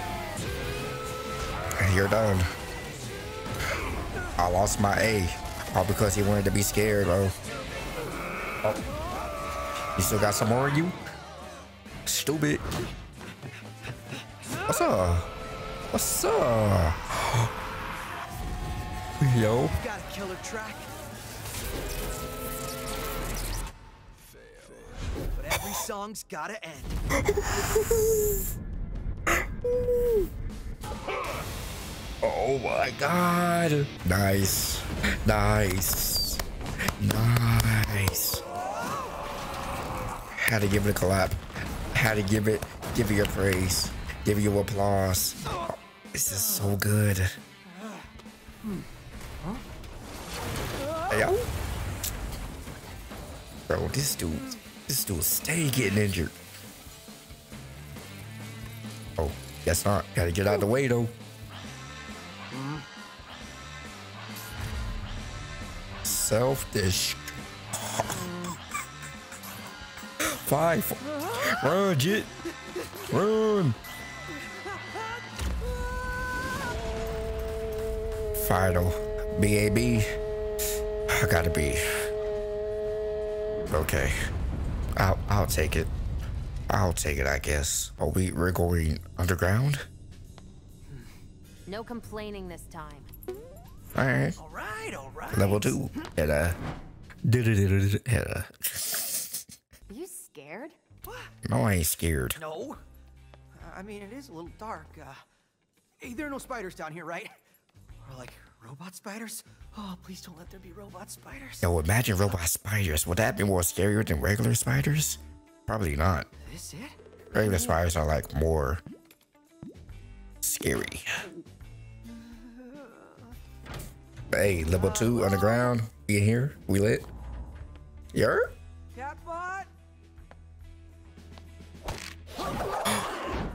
You're done. I lost my A. All because he wanted to be scared, bro. Oh. You still got some more in you? Stupid. What's up? What's up? Yo. Got a killer track. But every song's gotta end. Oh my god. Nice. Nice. Nice. Had to give it a clap. Had to give it, give it a praise. Give you applause. This is so good. Hey, yo. Oh. Bro, this dude, this dude stay getting injured. Oh, guess not. Gotta get out of the oh. way though. Selfish. Five. Run, Jit. Run. Final. BAB. I gotta be. Okay. I'll I'll take it. I'll take it, I guess. Are we we're going underground. No complaining this time. All right. All right, all right. Level two. Get uh, Yeah. Are you scared? No, I ain't scared. No. Uh, I mean, it is a little dark. Uh, hey, there are no spiders down here, right? Or like robot spiders? Oh, please don't let there be robot spiders. Yo, imagine robot spiders. Would that be more scarier than regular spiders? Probably not. Is this it? Regular spiders are like more scary. Hey, level two underground. We in here? We lit? Yer? Catbot?